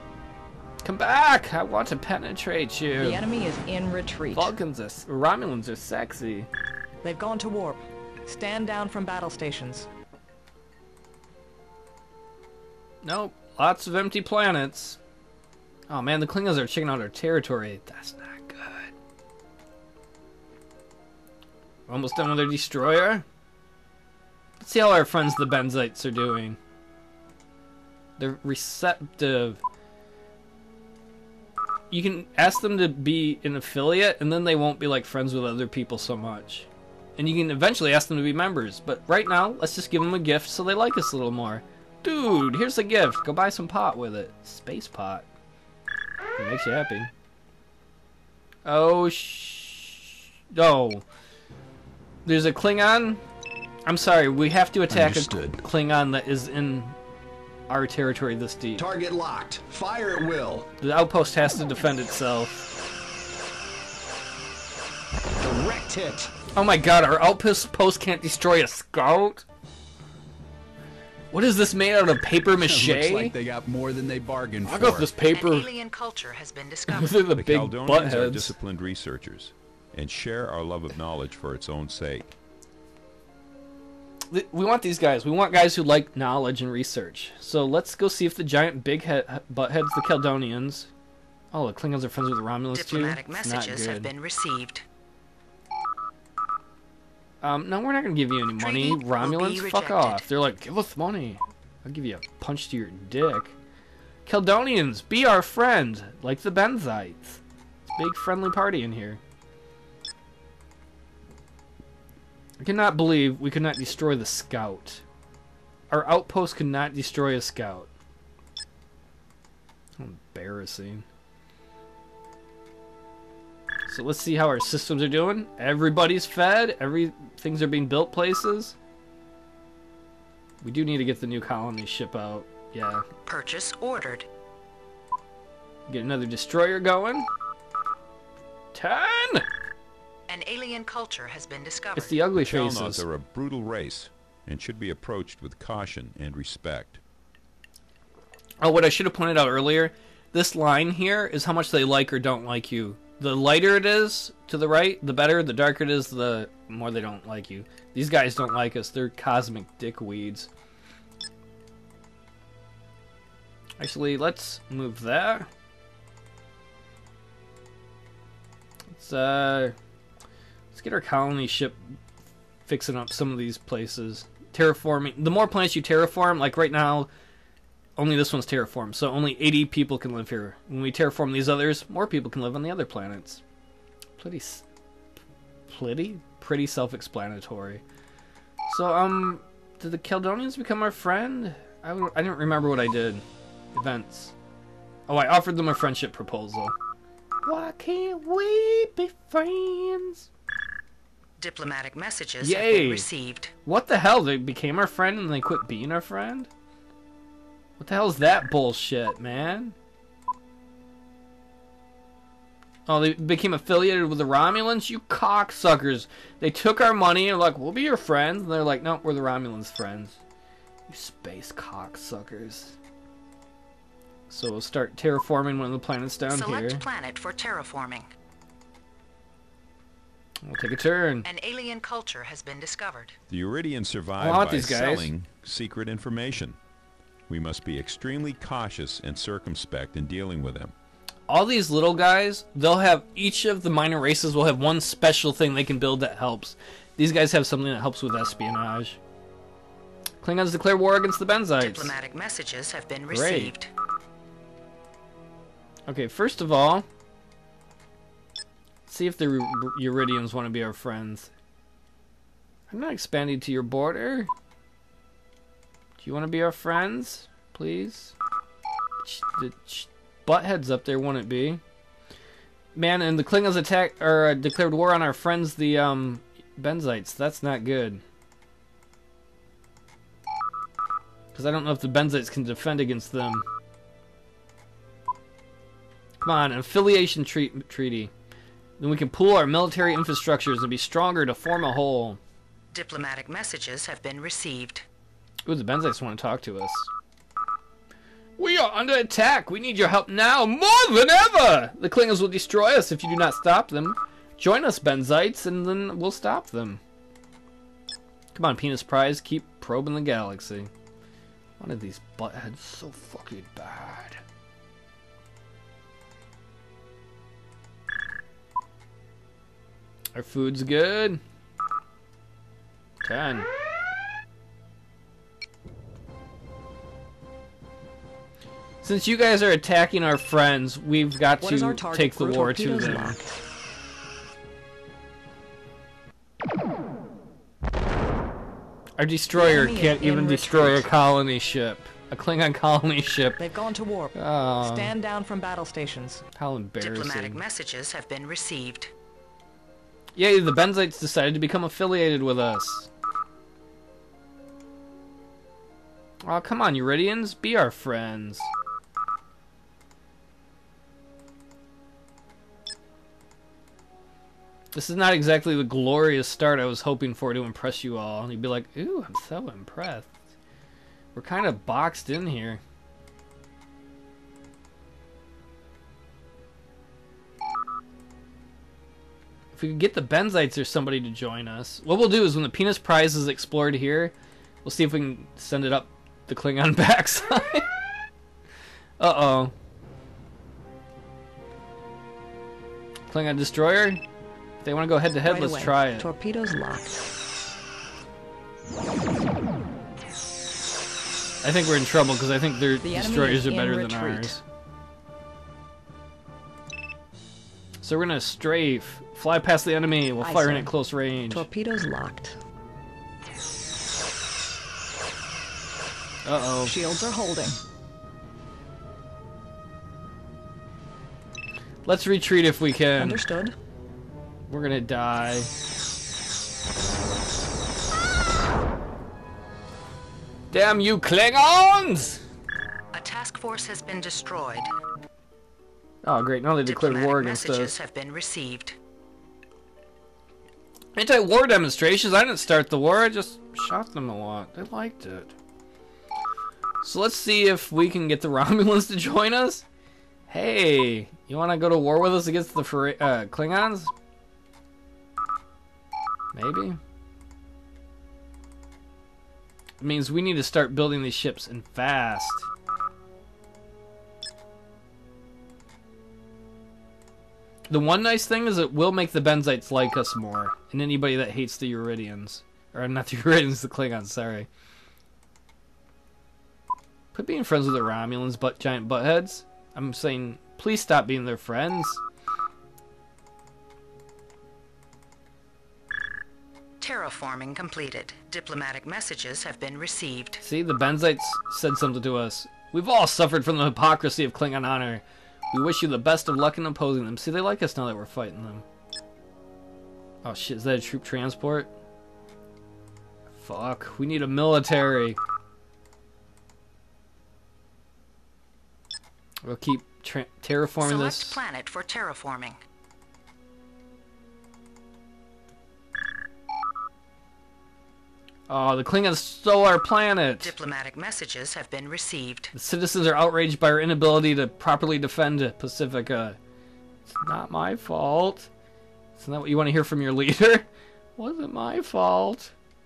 Come back! I want to penetrate you. The enemy is in retreat. Vulcans are Romulans are sexy. They've gone to warp. Stand down from battle stations. Nope, lots of empty planets. Oh man, the Klingons are checking out our territory. That's not good. Almost done with their destroyer. Let's see how our friends the Benzites are doing. They're receptive. You can ask them to be an affiliate, and then they won't be like friends with other people so much. And you can eventually ask them to be members. But right now, let's just give them a gift so they like us a little more. Dude, here's a gift. Go buy some pot with it. Space pot. It makes you happy. Oh, sh... Oh. There's a Klingon. I'm sorry, we have to attack Understood. a Klingon that is in our territory this deep. Target locked. Fire at will. The outpost has to defend itself. Direct hit. Oh my god, our outpost post can't destroy a scout? What is this made out of paper mache? Looks like they got more than they bargained I for. got this An paper. alien culture has been discovered. Those are the The big Caldonians butt are disciplined researchers and share our love of knowledge for its own sake. We want these guys. We want guys who like knowledge and research. So let's go see if the giant big head butt heads, the Caledonians. Oh, the Klingons are friends with the Romulans too. Diplomatic messages have been received. Um, no, we're not gonna give you any money, Treaty Romulans. Fuck off. They're like, give us money. I'll give you a punch to your dick. Caledonians, be our friend, like the Benzites. It's big friendly party in here. I cannot believe we could not destroy the scout. Our outpost could not destroy a scout. How embarrassing. So let's see how our systems are doing. Everybody's fed. Every things are being built places. We do need to get the new colony ship out. Yeah. Purchase ordered. Get another destroyer going. Ten. An alien culture has been discovered. It's the ugly Chalnoths faces. are a brutal race and should be approached with caution and respect. Oh, what I should have pointed out earlier. This line here is how much they like or don't like you. The lighter it is to the right, the better. The darker it is, the more they don't like you. These guys don't like us. They're cosmic dickweeds. Actually, let's move there. Let's uh, let's get our colony ship fixing up some of these places. Terraforming. The more planets you terraform, like right now, only this one's terraformed, so only 80 people can live here. When we terraform these others, more people can live on the other planets. Pretty, pretty, pretty self-explanatory. So, um, did the Caledonians become our friend? I, I didn't remember what I did. Events. Oh, I offered them a friendship proposal. Why can't we be friends? Diplomatic messages have Yay. been received. What the hell? They became our friend and they quit being our friend? What the hell is that bullshit, man? Oh, they became affiliated with the Romulans? You cocksuckers. They took our money and were like, we'll be your friends. And they're like, no, we're the Romulans' friends. You space cocksuckers. So we'll start terraforming one of the planets down Select here. planet for terraforming. We'll take a turn. An alien culture has been discovered. The Yridians survive I by these guys. selling secret information. We must be extremely cautious and circumspect in dealing with them. all these little guys, they'll have each of the minor races will have one special thing they can build that helps. These guys have something that helps with espionage. Klingons declare war against the Benzites. Diplomatic messages have been received. Great. received. Okay, first of all, see if the Ur- Yridians want to be our friends. I'm not expanding to your border. Do you want to be our friends, please? The buttheads up there wouldn't be. Man, and the Klingons attack or uh, declared war on our friends, the um Benzites. That's not good. Because I don't know if the Benzites can defend against them. Come on, affiliation treat- treaty. Then we can pool our military infrastructures and be stronger to form a whole. Diplomatic messages have been received. Ooh, the Benzites want to talk to us. We are under attack. We need your help now more than ever. The Klingons will destroy us if you do not stop them. Join us, Benzites, and then we'll stop them. Come on, Penis Prize, keep probing the galaxy. One of these buttheads so fucking bad. Our food's good. Ten. Since you guys are attacking our friends, we've got What is our to take the war to them. locked? Our destroyer can't in even destroy a colony ship. A Klingon colony ship. They've gone to warp. Oh, Stand down from battle stations. how embarrassing. Diplomatic messages have been received. Yay, the Benzites decided to become affiliated with us. Oh, come on, Yridians. Be our friends. This is not exactly the glorious start I was hoping for to impress you all. You'd be like, ooh, I'm so impressed. We're kind of boxed in here. If we could get the Benzites or somebody to join us. What we'll do is when the Penis Prize is explored here, we'll see if we can send it up the Klingon backside. Uh-oh. Klingon Destroyer? If they want to go head to head, Right let's away. try it. Torpedoes locked. I think we're in trouble because I think their The destroyers are better than retreat. ours. So we're gonna strafe, fly past the enemy. We'll Aye, fire at close range. Torpedoes locked. Uh oh. Shields are holding. Let's retreat if we can. Understood. We're gonna die. Damn you Klingons! A task force has been destroyed. Oh great, now they declared war against messages us. have been received. Anti-war demonstrations? I didn't start the war, I just shot them a lot. They liked it. So let's see if we can get the Romulans to join us. Hey, you want to go to war with us against the uh, Klingons? Maybe. It means we need to start building these ships and fast. The one nice thing is it will make the Benzites like us more, and anybody that hates the Yridians. Or not the Yridians, the Klingons, sorry. Quit being friends with the Romulans, but giant buttheads. I'm saying, please stop being their friends. Terraforming completed. Diplomatic messages have been received. See, the Benzites said something to us. We've all suffered from the hypocrisy of Klingon honor. We wish you the best of luck in opposing them. See, they like us now that we're fighting them. Oh shit, is that a troop transport? Fuck, we need a military. We'll keep terraforming Select this. planet for terraforming. Oh, the Klingons stole our planet. Diplomatic messages have been received. The citizens are outraged by our inability to properly defend Pacifica. It's not my fault. Isn't that what you want to hear from your leader? Wasn't my fault.